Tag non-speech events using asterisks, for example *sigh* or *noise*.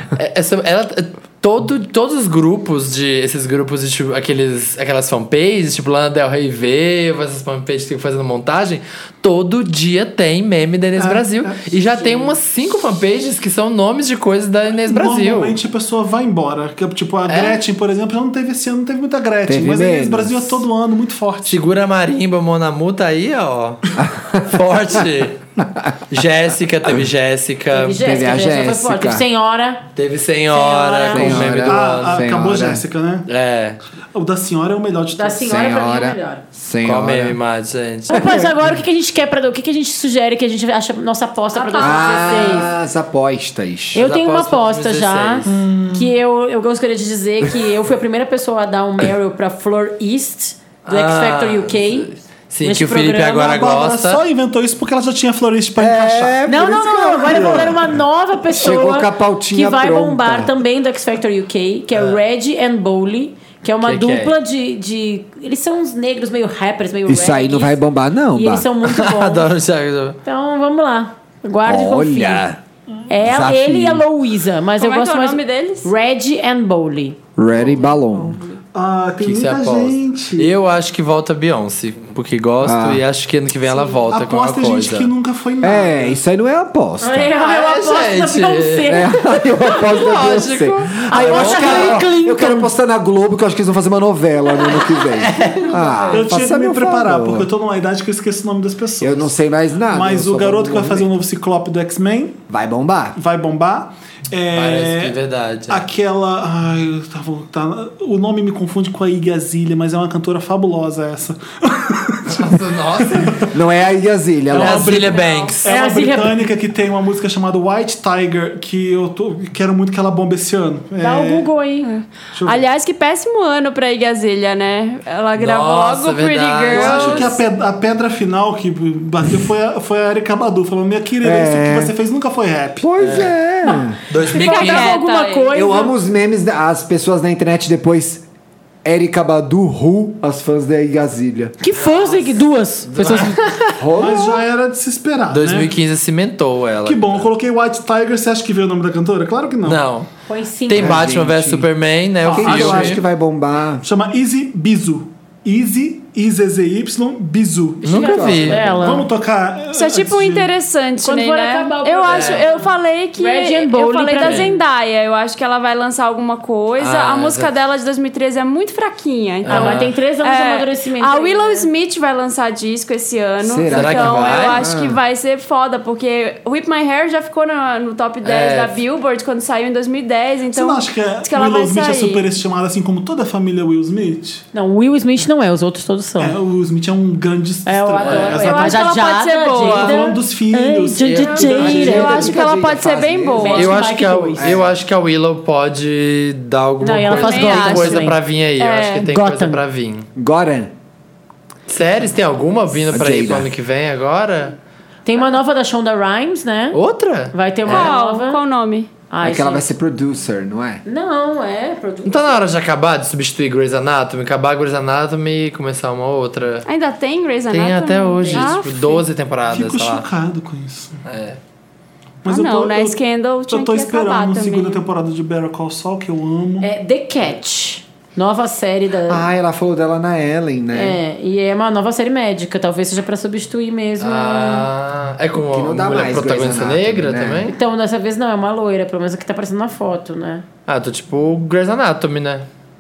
É- Essa, ela, todo, todos os grupos de. Esses grupos de tipo, aqueles, aquelas fanpages, tipo Lana Del Rey Veio, essas fanpages que ficam fazendo montagem, todo dia tem meme da Inês Brasil. e já tem umas cinco fanpages que são nomes de coisas da é Inês Brasil. Normalmente a pessoa vai embora. Que, tipo, a Gretchen, por exemplo, já não teve esse ano, não teve muita Gretchen. Teve mas a Inês menos. Brasil é todo ano muito forte. Segura a marimba, Monamu tá aí, *laughs* ó. Forte. *laughs* Jéssica, teve Tá Jéssica. E Jéssica, a Jéssica foi forte. Jéssica. Senhora. Teve Senhora, com o Senhora. meme do ano. Senhora. Ah, ah, acabou Senhora. Jéssica, né? É. O da senhora é o melhor de Da todos. senhora, pra mim é o melhor. Senhora. Qual meme Senhora. mais, gente? Mas agora o que que a gente quer pra. O que que a gente sugere que a gente acha nossa aposta tá. pra 2016? Ah, as apostas. Eu tenho uma aposta apostas de já hum. 2016. que eu, eu gostaria de dizer que eu fui a primeira pessoa a dar um Meryl pra Flor East do X Ah, Factor UK. Sim, Neste que o Felipe programa, agora A Bárbara gosta. só inventou isso porque ela já tinha florista pra É. encaixar. Não, por não, isso que não, eu- agora eu vou ler uma nova pessoa Chegou com a pautinha que vai pronta. bombar também do X Factor UK, que é Red and Bowley, que é uma Que que é? dupla De, de. Eles são uns negros meio rappers, meio Isso aí não vai reggae, bombar, não, E Bá. eles são *laughs* muito *laughs* bons. Adoro o Thiago. então vamos lá. Guarde e confie. Olha. É desafio. ele e a Louisa, mas Como eu é que gosto é o mais. nome deles? Red and Bowley. Ready Balloon. Ah, tem Que você muita aposta. gente. Eu acho que volta a Beyoncé, porque gosto Ah. e acho que ano que vem ela volta com alguma Aposta em gente coisa. que nunca foi nada. É, isso aí não é aposta. Eu, eu aposto na gente. Beyoncé. É, *laughs* eu aposto na Lógico. Beyoncé. Ah, eu, acho que, Hillary ó, Clinton. eu quero apostar na Globo, que eu acho que eles vão fazer uma novela no ano que *laughs* vem. Ah, É, Eu tinha faça que me meu preparar, favor. porque eu tô numa idade que eu esqueço o nome das pessoas. Eu não sei mais nada. eu Mas Ah, só o vou garoto que vai no fazer um- o momento. novo Ciclope do X-Men Vai bombar. vai bombar. É, Parece que é verdade. Aquela. Ai, eu tava, tá- o nome me confunde com a Iggy Azalea, mas é uma cantora fabulosa essa. *laughs* Nossa, Não é a Iazilha, é ela a Zilia Banks. É É uma a Zilia- britânica que tem uma música chamada White Tiger, que eu tô, quero muito que ela bombe esse ano. Dá um é, o Google aí. eu ver. Aliás, que péssimo ano pra Igazilha, né? Ela gravou Nossa, logo Pretty verdade. Girls. Eu acho que a pedra, a pedra final que bateu foi a, foi a Erika Badu, falando: Minha querida, É. isso que você fez nunca foi rap. Pois é. Fica 2015. É, quieta alguma aí. coisa. Eu amo os memes, da- as pessoas na internet depois. Erika Badu, Ru, as fãs da Igazilha. Que fãs aí, duas pessoas. Mas já era de se esperar. né? 2015 cimentou ela. Que bom, eu coloquei White Tiger, você acha que veio o nome da cantora? Claro que não. Não. Põe cinco. Tem Batman gente. vs Superman, né? o Quem filme. Ah, eu acho que vai bombar? Chama Easy Bizu. Easy, I-Z-Z-Y, Bizu. Nunca vi. Dela. Vamos tocar. é Isso é tipo um um interessante, Quando né? for acabar o Eu programa. acho, eu falei que Red and eu Bowling falei pra da mim. Zendaya, eu acho que ela vai lançar alguma coisa. Ah, a música exato. dela de 2013 é muito fraquinha, então Ah, mas tem três anos de amadurecimento. A ainda, Willow né? Smith vai lançar disco esse ano. Será que então vai? eu acho Ah. que vai ser foda, porque Whip My Hair já ficou na- no, top 10 É. da Billboard quando saiu em 2010. Você Então não acha que a diz que ela Willow vai Smith é sair. superestimada assim como toda a família Will Smith? Não, Will Smith não é, os outros todos são. É, o Will Smith é um grande É, eu estrela. adoro. Essa Eu acho que ela pode ser boa. tá falando dos filhos. é Ei, Eu- Jujutira. Eu acho que ela pode ser bem boa. Eu acho, Bike que a, dois. eu acho que a Willow pode dar alguma Não, e ela coisa, faz tem Gotham coisa também. pra vir aí. eu É, acho que tem Gotham. coisa pra vir. Agora, Séries, tem alguma vindo pra ir pro Jada. ano que vem agora? Tem uma nova da Shonda Rhimes, né? Outra? Vai ter uma Qual? nova. Qual o nome? Ai, é que ela vai gente. ser producer, não é? Não, é. produ- Não tá na hora de acabar, de substituir Grey's Anatomy? Acabar Grey's Anatomy e começar uma outra? Ainda tem Grey's Anatomy? Tem até hoje, Ah, tipo, 12 temporadas, Fico sei lá. chocado com isso. É. ah, não, né? Scandal tinha eu tô que acabar esperando a também. segunda temporada de Better Call Saul, que eu amo. É The Catch. Nova série da. Ah, ela falou dela na Ellen, né? É, e é uma nova série médica, talvez seja pra substituir mesmo. Ah, é com Que não dá uma mulher mais protagonista Grey's Anatomy, negra né? também? Então, dessa vez não, é uma loira, pelo menos a que tá aparecendo na foto, né? Ah, tô tipo Grey's Anatomy, né?